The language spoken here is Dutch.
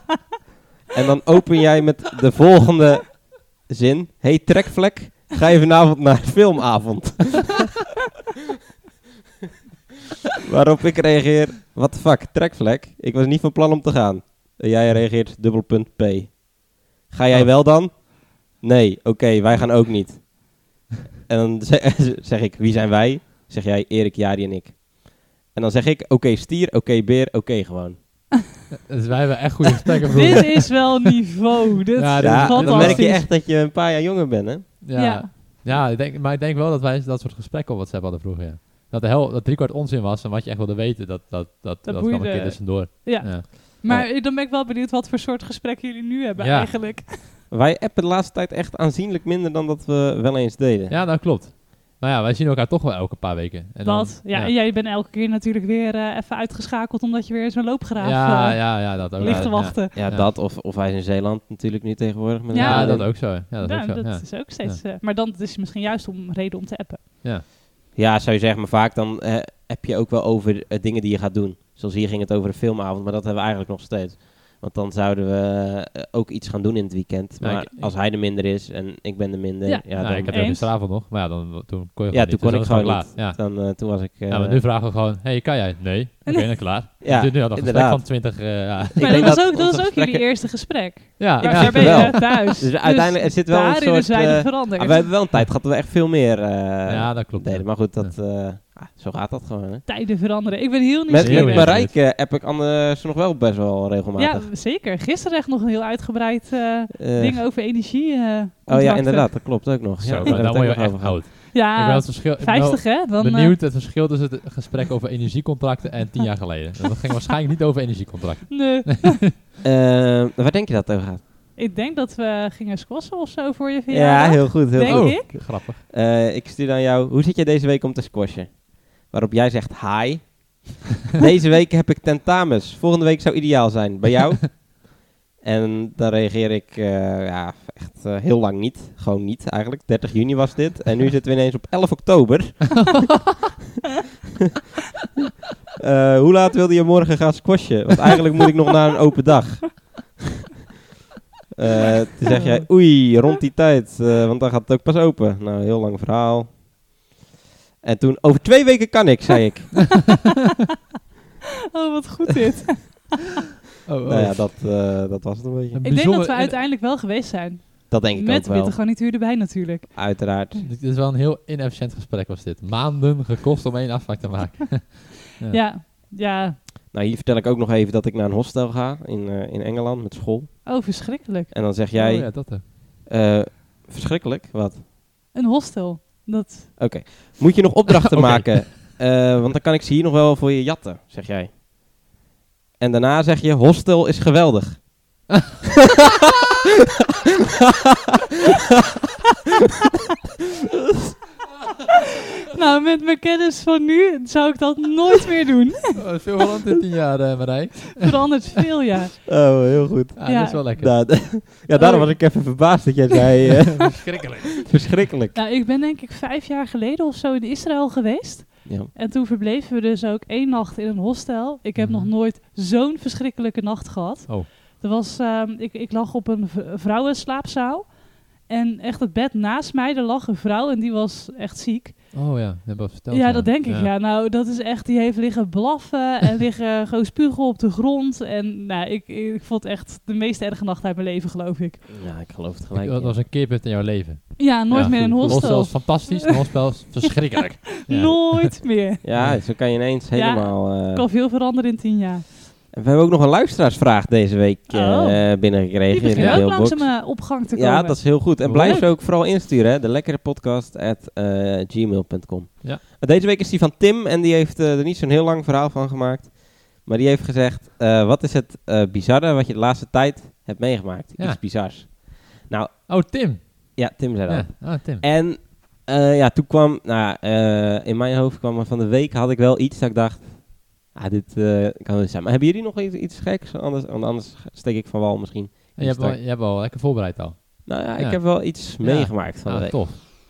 en dan open jij met de volgende zin. Hey trekvlek, ga je vanavond naar filmavond? Waarop ik reageer, what the fuck, trekvlek? Ik was niet van plan om te gaan. En jij reageert, dubbelpunt P. Ga jij Oh. wel dan? Nee, oké, wij gaan ook niet. En dan ze- zeg ik, wie zijn wij? Zeg jij, Erik, Jari en ik. En dan zeg ik, oké stier, oké beer, oké gewoon. Dus wij hebben echt goede gesprekken Dit vroeger. is wel niveau. Dit Ja, is dit is- Ja, dan merk je fantastisch. echt dat je een paar jaar jonger bent, hè? Ja, ja. Ja. ik denk, maar ik denk wel dat wij dat soort gesprekken op WhatsApp hadden vroeger, ja. Dat, de hel, dat driekwart onzin was en wat je echt wilde weten, dat, dat, dat, dat, kwam een boeide. keer tussendoor. Ja. Ja. Maar eh, dan ben ik wel benieuwd wat voor soort gesprekken jullie nu hebben Ja. eigenlijk. Wij appen de laatste tijd echt aanzienlijk minder dan dat we wel eens deden. ja, nou klopt. Nou ja, wij zien elkaar toch wel elke paar weken. En dan- dat. Ja, en jij bent elke keer natuurlijk weer eh, even uitgeschakeld omdat je weer zo'n loopgraaf ja, eh, ja, ja, dat ook. ligt ja, te wachten. Ja, Ja. dat of, of hij is in Zeeland natuurlijk nu tegenwoordig. Met Ja. Ja, een- dat ook zo. Ja, dat is ook Nou, zo. dat ja. is ook steeds. eh, maar dan is het misschien juist om reden om te appen. Ja, zou je zeggen, maar vaak dan eh, heb je ook wel over eh, dingen die je gaat doen. Zoals hier ging het over een filmavond, maar dat hebben we eigenlijk nog steeds. Want dan zouden we eh, ook iets gaan doen in het weekend. Ja, Maar ik- als hij er minder is en ik ben er minder, ja, Ja. ja, Nou, dan, eh, ik heb Eens. er gisteravond nog, maar ja, dan, toen kon je ja gewoon toen niet, dus kon ik dan was gewoon het niet. klaar. Ja. Dan, eh, toen was ik... eh, ja, maar nu vragen we gewoon, hey, kan jij? Nee. Oké, dan klaar. Dus nu Ja, had een gesprek inderdaad. van 20, eh, ja. ik maar denk dat was ook, onze dat was ook jullie gesprekken- eerste gesprek. Ja, Daar- ja. daar ben je wel. eh, thuis. Dus uiteindelijk, er zit wel een daarin soort, is weinig eh, veranderd. Ah, we hebben wel een tijd gehad dat we echt veel meer eh ja, dat klopt. ja. deden. Maar goed, dat, eh, ah, zo gaat dat gewoon, hè. Tijden veranderen. Ik ben heel Met, nieuwsgierig. Heel met erg bereik eh, app ik anders nog wel best wel ja, regelmatig. zeker. Gisteren echt nog een heel uitgebreid eh, Eh, ding over energie. eh, oh ja, contracten. inderdaad, dat klopt ook nog. Zo, ja, maar daar hebben we dan het word je ook nog wel echt over gehad. oud. ik ben Ja, het verschil, ik ben wel 50 hè? Dan, eh, benieuwd het verschil tussen het gesprek over energiecontracten en tien jaar geleden. Dat ging waarschijnlijk niet over energiecontracten. nee. Eh, waar denk je dat het over gaat? Ik denk dat we gingen squassen of zo voor je Ja, verjaardag. heel goed. Heel Denk goed. ik. Oh, Grappig. Eh, ik stuur aan jou, hoe zit jij deze week om te squashen? Waarop jij zegt, hi. deze week heb ik tentamens. Volgende week zou ideaal zijn. Bij jou? en dan reageer ik, eh, ja, echt eh, heel lang niet. Gewoon niet eigenlijk. 30 juni was dit. En nu zitten we ineens op 11 oktober. Eh, hoe laat wilde je morgen gaan squashen? Want eigenlijk moet ik nog naar een open dag. Eh, toen zeg jij, oei, rond die tijd, eh, want dan gaat het ook pas open. Nou, heel lang verhaal. En toen, over twee weken kan ik, zei ik. Oh, wat goed dit. Oh, oh. nou ja, dat, eh, dat was het een beetje. Een ik denk dat bijzonder- we uiteindelijk wel geweest zijn. Dat denk ik Met ook wel, witte garnituur erbij natuurlijk. uiteraard. Dit is wel een heel inefficiënt gesprek was dit. Maanden gekost om één afspraak te maken. Ja. Ja. ja. Nou, hier vertel ik ook nog even dat ik naar een hostel ga in, eh, in Engeland met school. Oh, verschrikkelijk. En dan zeg jij, Oh ja, dat, hè. eh, verschrikkelijk, wat? Een hostel. Dat... Oké, moet je nog opdrachten Oké. maken? Eh, want dan kan ik ze hier nog wel voor je jatten, zeg jij. En daarna zeg je, hostel is geweldig. Nou, met mijn kennis van nu zou ik dat nooit meer doen. Oh, veel Holland in tien jaar, eh Marij. Verandert veel, ja. Oh, heel goed. Ah, Ja. Dat is wel lekker. Nou, d- ja, daarom Oh. was ik even verbaasd dat jij zei, eh, Verschrikkelijk. verschrikkelijk. Nou, ik ben denk ik vijf jaar geleden of zo in Israël geweest. Ja. En toen verbleven we dus ook één nacht in een hostel. Ik heb Mhm. nog nooit zo'n verschrikkelijke nacht gehad. Oh. Er was, ehm, ik, ik lag op een v- vrouwenslaapzaal. En echt het bed naast mij, er lag een vrouw en die was echt ziek. Oh ja, dat hebben we al verteld. ja, dat denk ik. Ja. nou, dat is echt, die heeft liggen blaffen en liggen gewoon spugen op de grond. En nou, ik, ik vond echt de meest erge nacht uit mijn leven, geloof ik. ja, ik geloof het Ik- gelijk. dat ja. was een keerpunt in jouw leven. Ja, nooit Ja. meer in een Hostel hostel. is fantastisch, een hostel is verschrikkelijk. Ja. Nooit meer. Ja, zo kan je ineens helemaal... eh, Kan veel veranderen in tien jaar. we hebben ook nog een luisteraarsvraag deze week eh, Oh. eh, binnengekregen Die in de begint ook mailbox. langzaam eh, op gang te komen. Ja, dat is heel goed. En Leuk. blijf ze ook vooral insturen, hè. De lekkere podcast at eh, gmail.com. Ja. Maar Eh, Deze week is die van Tim en die heeft eh, er niet zo'n heel lang verhaal van gemaakt. Maar die heeft gezegd, eh, wat is het eh, bizarre wat je de laatste tijd hebt meegemaakt? Ja. Iets bizars. Nou, Oh, Tim. Ja, Tim zei dat. Ja, oh, Tim. En eh, ja, toen kwam, nou, eh, in mijn hoofd kwam er van de week had ik wel iets dat ik dacht, ah, dit eh, kan wel zijn. Maar hebben jullie nog iets, iets geks? Anders, want anders steek ik van wal misschien. En je, hebt wel, je hebt wel lekker voorbereid al. Nou ja, ik Ja. heb wel iets meegemaakt van de Ah, week. tof.